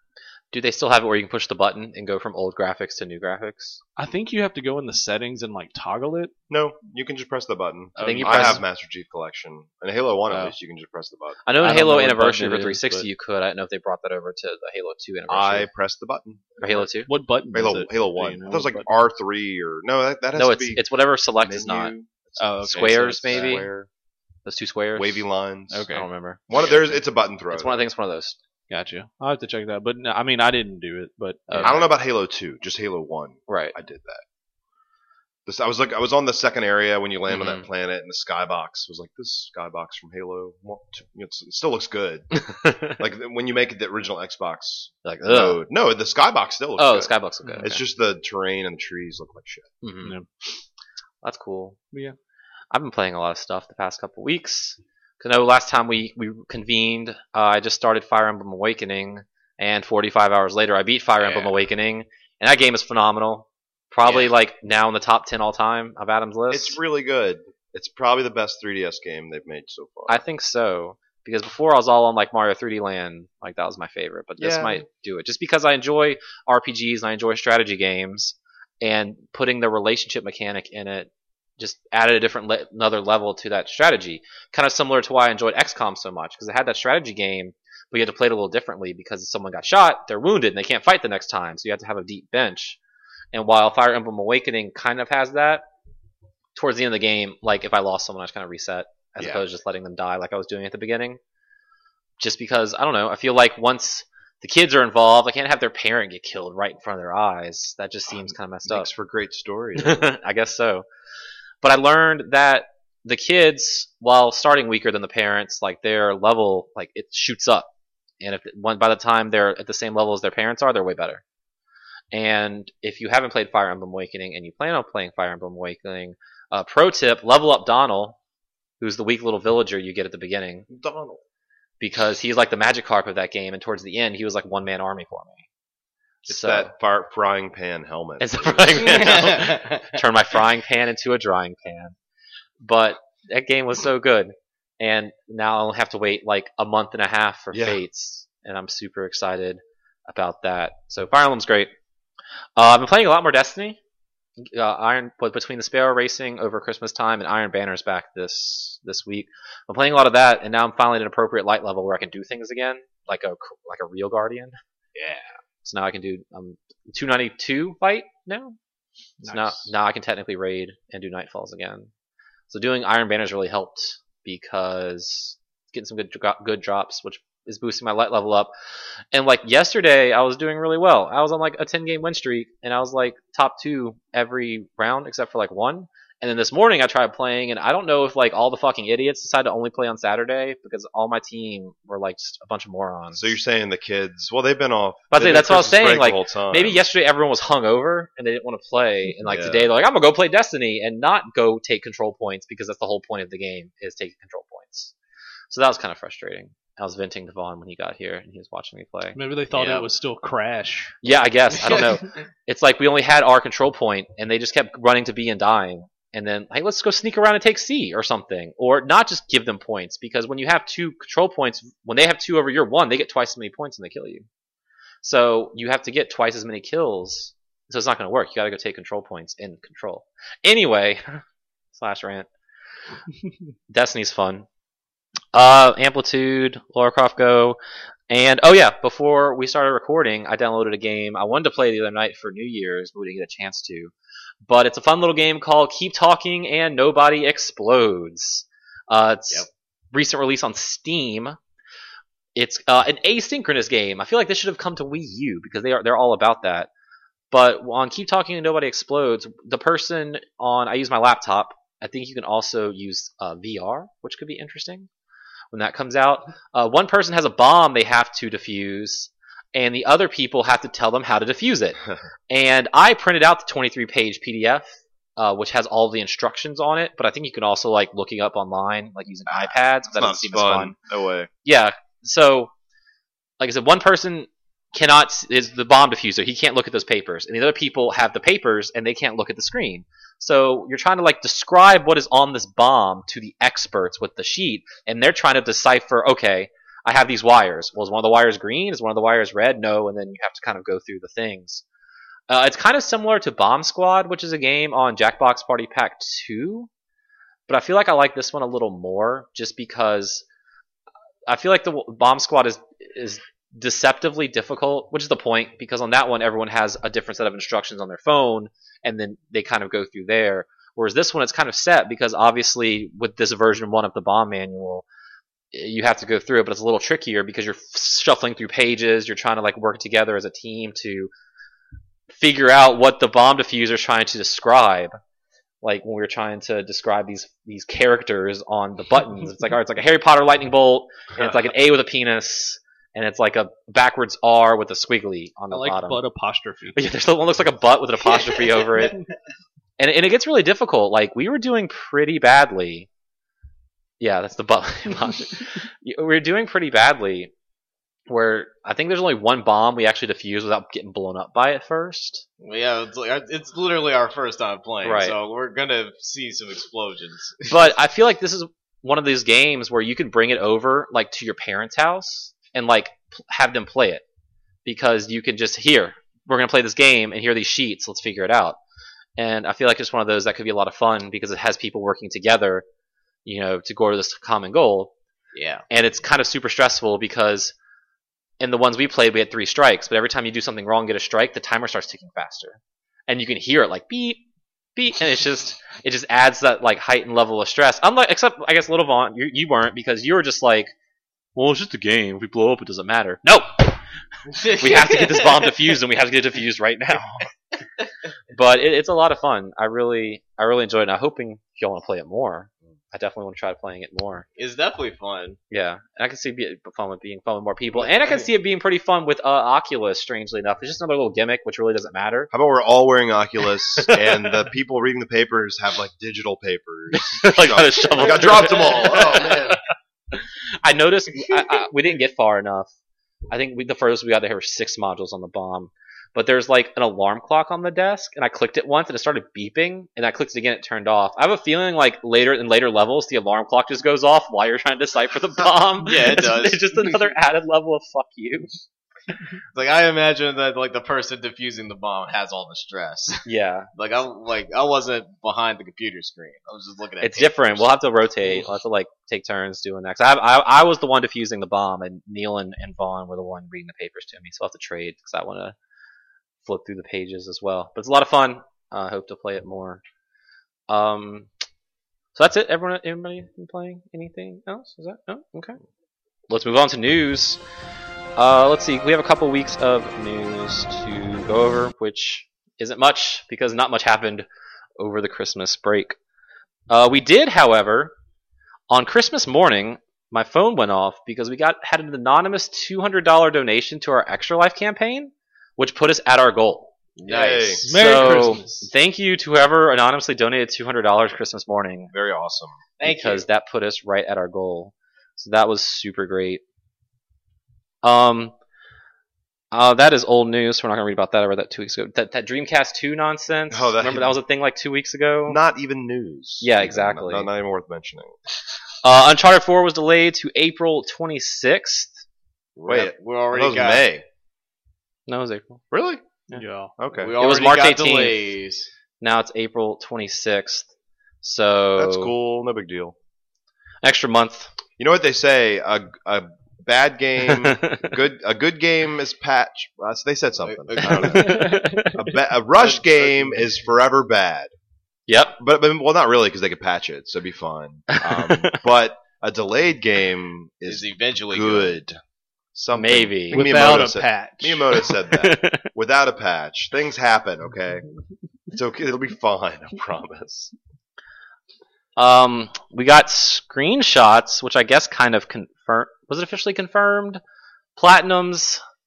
Do they still have it where you can push the button and go from old graphics to new graphics? I think you have to go in the settings and like toggle it. No, you can just press the button. Oh, I think Uh, you I press- have Master Chief Collection and Halo One. Oh. At least you can just press the button. I know in I don't know Halo what Anniversary for button it is, 360 but- you could. I don't know if they brought that over to the Halo 2 I Anniversary press the button. for Halo 2. What button? is Halo it? Halo Do One. you That know was like what- R three or no? That, that has No, to it's be it's whatever select is not. menu, Oh, okay, so squares, it's- maybe? square, Those two squares. wavy lines. Okay. I don't remember. One of there's it's a button throw. It's one. I think it's one of those. Gotcha. I'll have to check that. But no, I mean, I didn't do it. But uh, I don't know about Halo Two, just Halo One. Right. I did that. This I was like I was on the second area when you land Mm-hmm. on that planet, and the skybox was like this skybox from Halo. One, two, it's, it still looks good. like when you make the original Xbox like ugh. Oh, mode. No, the skybox still looks. Oh, the good. skybox look good. It's just the terrain and the trees look like shit. Mhm. Yeah. That's cool. Yeah. I've been playing a lot of stuff the past couple weeks. 'Cause I know last time we we convened, uh, I just started Fire Emblem Awakening, and 45 hours later, I beat Fire Emblem Yeah. Awakening, And that game is phenomenal. Probably like now in the top ten all time of Adam's list. It's really good. It's probably the best 3DS game they've made so far. I think so because before I was all on like Mario 3D Land, like that was my favorite. But this Yeah. might do it just because I enjoy RPGs and I enjoy strategy games, and putting the relationship mechanic in it just added a different le- another level to that strategy. Kind of similar to why I enjoyed XCOM so much because it had that strategy game, but you had to play it a little differently because if someone got shot, they're wounded and they can't fight the next time, so you have to have a deep bench. And while Fire Emblem Awakening kind of has that, towards the end of the game, like if I lost someone, I just kind of reset as Yeah. opposed to just letting them die like I was doing at the beginning. Just because I don't know, I feel like once the kids are involved, I can't have their parent get killed right in front of their eyes. That just seems kind of messed up. Um, Makes for great story. I guess so. But I learned that the kids, while starting weaker than the parents, like their level, like it shoots up, and if one by the time they're at the same level as their parents are, they're way better. And if you haven't played Fire Emblem Awakening and you plan on playing Fire Emblem Awakening, uh, pro tip: level up Donald, who's the weak little villager you get at the beginning, Donald. because he's like the magic carp of that game, and towards the end, he was like one man army for me. It's so, that fire, frying pan helmet. it's a frying pan. turn my frying pan into a drying pan. But that game was so good, and now I'll have to wait like a month and a half for Yeah. Fates, and I'm super excited about that. So Fire Emblem's great. Uh, I've been playing a lot more Destiny. Uh, Iron but between the Sparrow Racing over Christmas time and Iron Banners back this this week. I'm playing a lot of that, and now I'm finally at an appropriate light level where I can do things again, like a like a real Guardian. Yeah. So now I can do um 292 light now, so now, Nice. now I can technically raid and do Nightfalls again. So doing Iron Banners really helped because getting some good dro- good drops, which is boosting my light level up. And like yesterday, I was doing really well. I was on like a 10 game win streak, and I was like top two every round except for like one. And then this morning, I tried playing, and I don't know if like all the fucking idiots decided to only play on Saturday because all my team were like just a bunch of morons. so you're saying the kids? Well, they've been off. But I they've think that's been what I was Christmas saying, break the like, whole time. Maybe yesterday everyone was hungover and they didn't want to play, and like Yeah. today they're like, I'm gonna go play Destiny and not go take control points because that's the whole point of the game is taking control points. So that was kind of frustrating. I was venting to Vaughn when he got here and he was watching me play. Maybe they thought Yeah. it was still Crash. Yeah, I guess I don't know. It's like we only had our control point and they just kept running to B and dying, and then hey, let's go sneak around and take C or something, or not just give them points because when you have two control points, when they have two over your one, they get twice as many points and they kill you. So you have to get twice as many kills. So it's not going to work. You got to go take control points in control. Anyway, slash rant. Destiny's fun. Uh, Amplitude, Lara Croft Go, and oh yeah, before we started recording, I downloaded a game I wanted to play the other night for New Year's, but we didn't get a chance to. But it's a fun little game called Keep Talking and Nobody Explodes. Uh, it's Yep. recent release on Steam. It's uh, an asynchronous game. I feel like this should have come to Wii U because they are they're all about that. But on Keep Talking and Nobody Explodes, the person on I use my laptop. I think you can also use uh, VR, which could be interesting when that comes out. Uh, one person has a bomb they have to defuse, and the other people have to tell them how to defuse it. and I printed out the 23 page PDF, uh, which has all the instructions on it. But I think you can also like looking up online, like using iPads. but That Ah, doesn't It's not seem as fun fun. No way. yeah. So, like I said, one person cannot is the bomb diffuser. He can't look at those papers, and the other people have the papers and they can't look at the screen. So you're trying to like describe what is on this bomb to the experts with the sheet, and they're trying to decipher. Okay, I have these wires. Well, is one of the wires green? Is one of the wires red? No, and then you have to kind of go through the things. Uh, it's kind of similar to Bomb Squad, which is a game on Jackbox Party Pack 2, but I feel like I like this one a little more just because I feel like the w- bomb squad is is deceptively difficult, which is the point because on that one everyone has a different set of instructions on their phone, and then they kind of go through there. Whereas this one, it's kind of set because obviously with this version one of the bomb manual, eh, you have to go through it, but it's a little trickier because you're f- shuffling through pages, you're trying to like work together as a team to figure out what the bomb diffuser is trying to describe. Like when we were trying to describe these these characters on the buttons, it's like all right, it's like a Harry Potter lightning bolt, and it's like an A with a penis, and it's like a backwards R with a squiggly on I the like bottom. butt apostrophe. Yeah, there's the one that looks like a butt with an apostrophe over it, and and it gets really difficult. Like we were doing pretty badly. Yeah, that's the butt. apostrophe. we were doing pretty badly, where I think there's only one bomb we actually defuse without getting blown up by it first. Well, yeah, it's, like, it's literally our first time playing, Right. so we're gonna see some explosions. But I feel like this is one of these games where you can bring it over like to your parents' house and like p- have them play it because you can just here we're gonna play this game and here are these sheets. Let's figure it out. And I feel like it's one of those that could be a lot of fun because it has people working together, you know, to go to this common goal. Yeah, and it's kind of super stressful because in the ones we played we had three strikes but every time you do something wrong get a strike the timer starts ticking faster and you can hear it like beep beep and it's just it just adds that like heightened level of stress unlike except i guess little vaughn you, you weren't because you were just like well it's just a game if we blow up it doesn't matter no we have to get this bomb defused and we have to get it defused right now but it, it's a lot of fun i really i really enjoyed it and i'm hoping y'all want to play it more i definitely want to try playing it more It's definitely fun. yeah, and I can see it fun with being fun with more people, and I can see it being pretty fun with uh, Oculus. Strangely enough, it's just another little gimmick, which really doesn't matter. How about we're all wearing Oculus and the people reading the papers have like digital papers? like how to I shovel. got dropped them all. Oh man. I noticed I, I, we didn't get far enough. I think we, the furthest we got there were six modules on the bomb, but there's like an alarm clock on the desk, and I clicked it once and it started beeping, and I clicked it again, it turned off. I have a feeling like later in later levels, the alarm clock just goes off while you're trying to decipher the bomb. Yeah, it It's- does. It's just another added level of fuck you. It's like I imagine that like the person defusing the bomb has all the stress. Yeah. Like I like I wasn't behind the computer screen. I was just looking at. It's different. We'll have to rotate. We'll have to like take turns doing that. 'Cause I, I I was the one defusing the bomb, and Neil and, and Vaughn were the one reading the papers to me. So I'll have to trade because I want to flip through the pages as well. But it's a lot of fun. I hope to play it more. Um, so that's it. Everyone, anybody been playing anything else? Is that no? Okay. Let's move on to news. Uh, let's see. We have a couple weeks of news to go over, which isn't much because not much happened over the Christmas break. Uh, we did, however, on Christmas morning, my phone went off because we got had an anonymous two hundred dollar donation to our Extra Life campaign, which put us at our goal. Nice. Merry so, Christmas. Thank you to whoever anonymously donated two hundred dollars Christmas morning Very awesome. Thank you. because that put us right at our goal. So that was super great. Um, uh, that is old news. so we're not gonna read about that. I read that two weeks ago. That, that Dreamcast two nonsense. Oh, that- Remember that was a thing like two weeks ago. Not even news. Yeah, exactly. Not, not even worth mentioning. Uh, Uncharted 4 was delayed to April 26th. Wait, we're that already was got. May. No, it was April. Really? Yeah. Okay. We It already was March got 18th. delays. Now it's April 26th. So That's cool. No big deal. Extra month. You know what they say? A, a bad game, Something. good a good game is patch. Uh, so they said something. A- a- I don't know. A, ba- a rush game is forever bad. yep. But, but well, not really because they could patch it, so it'd be fine. Um, but a delayed game Is is eventually good. good. Something. Maybe. Miyamoto Without a said- patch. Miyamoto said that. Without a patch, things happen. Okay, it's okay. It'll be fine. I promise. Um, we got screenshots, which I guess kind of confirmed. Was it officially confirmed? Platinum's